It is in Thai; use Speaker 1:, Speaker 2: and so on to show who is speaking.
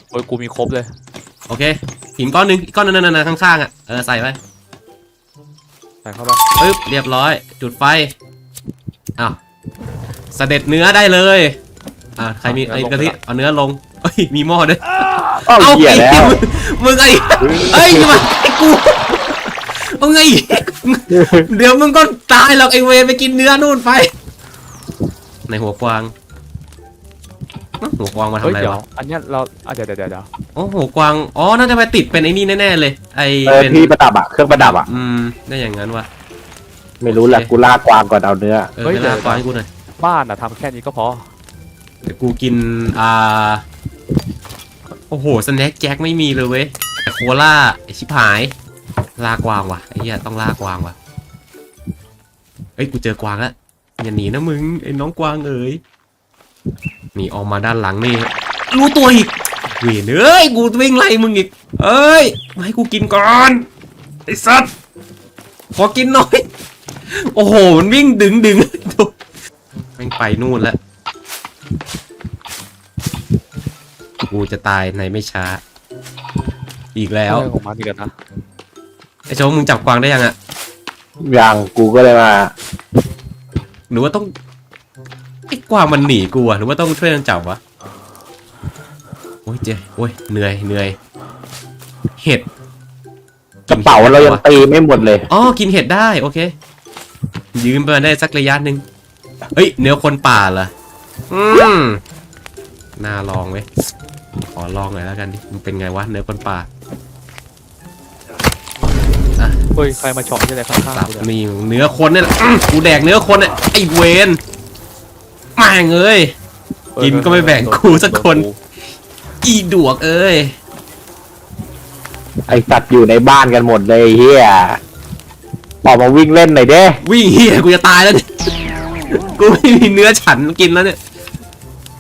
Speaker 1: โอ้ยกูมีครบเลย
Speaker 2: โอเค หินก้อนหนึ่งก้อนนั้นนั่นๆข้างๆอะ เออใส่ไป
Speaker 1: ใส่เข้าไป
Speaker 2: ปึ๊บเรียบร้อย จุดไฟ อ้าวเสด็จเนื้อได้เลย อ่าใครมีไอ้กะทิเอาเนื้อลงเอ้ยมีหม้อด้วย
Speaker 3: อ้าวเหี้ย
Speaker 2: ไอ้
Speaker 3: แล้ว
Speaker 2: มึงมึงไอ้เอ้ยมาไอ้กู เอาไงเดี๋ยวมึงก็ตายหรอกไอ้เวรไปกินเนื้อนู่นไป ในหัวกวางอ้าวหัวกวางมาทำ
Speaker 1: เฮ้ย
Speaker 2: อะไร
Speaker 1: เดี๋ยว
Speaker 2: วะ
Speaker 1: อันเนี้ยเราอะเดี๋ยวเดี๋ยวเดี๋ยวเดี๋ยว
Speaker 2: โอ้หัวกวางอ๋อน่าจะไปติดเป็นไอ้นี่แน่ๆเลย ไอ้
Speaker 3: เออ
Speaker 2: เป็น
Speaker 3: ที่ประดับอะเครื่องประดับอะ
Speaker 2: อืมได้อย่างนั้นวะ
Speaker 3: ไม่รู้แหละกูล่ากวางก่อนเอาเนื้อ
Speaker 2: เออไม่ลากวางให้กูหน่อย
Speaker 1: บ้านอะทำแค่นี้ก็พอ
Speaker 2: เดี๋ยวกูกินอ่าโอ้โหสแน็คแจ็คไม่มีเลยเว้ยแต่โคล่าไอชิบหาย ลากวางว่ะไอ้เหี้ยต้องลากวางว่ะเอ้ยกูเจอกวางแล้วอย่าหนีนะมึงไอ้น้องกวางเอ๋ยหนีออกมาด้านหลังนี่รู้ตัวอีกเวียนเอ้ยกูวิ่งไล่มึงอีก เอ้ยมาให้กูกินก่อนไอ้สัตว์ขอกินหน่อย โอ้โหมันวิ่งดึงดึงดูแม่งไปนู่นแล้วกูจะตายในไม่ช้า อีกแล้ว
Speaker 1: องของมันดีกันนะ
Speaker 2: ไอ้โจมึงจับกวางได้ยังอะ
Speaker 3: อย่างกูก็เลยมา
Speaker 2: หรือว่าต้องไอ้กวางมันหนีกูอะหรือว่าต้องช่วยกันจับวะโอ้ยเจ๊โอ้ยเหนื่อยเหนื่อยเห็ด
Speaker 3: กระเป๋าเรายังตีไม่หมดเลย
Speaker 2: อ๋อกินเห็ดได้โอเค ยืมไปได้สักระยะหนึ่งเฮ้ยเนื้อคนป่าเหรออืมน่าลองเว้ยขอลองหน่อยแล้วกันดิมันเป็นไงวะเนื้อคนป่า
Speaker 1: เฮ้ยใครมาช็อตที่ไหนข้าง
Speaker 2: สับ
Speaker 1: ๆกูเนี่ย
Speaker 2: นี่เนื้อคนเนี่ยแหละอื้อกูแดกเนื้อคนเนี่ยไอ้เวนแม่งเอ้ย กินก็ไม่แบ่งกูสักคน อีดวกเอ้ย
Speaker 3: ไอสัตว์อยู่ในบ้านกันหมดเลยไอ้เฮียออกมาวิ่งเล่นหน่อยเด้
Speaker 2: วิ่งเฮียกูจะตายแล้วเนี่ยกูไม่มีเนื้อฉันกินแล้วเนี่ย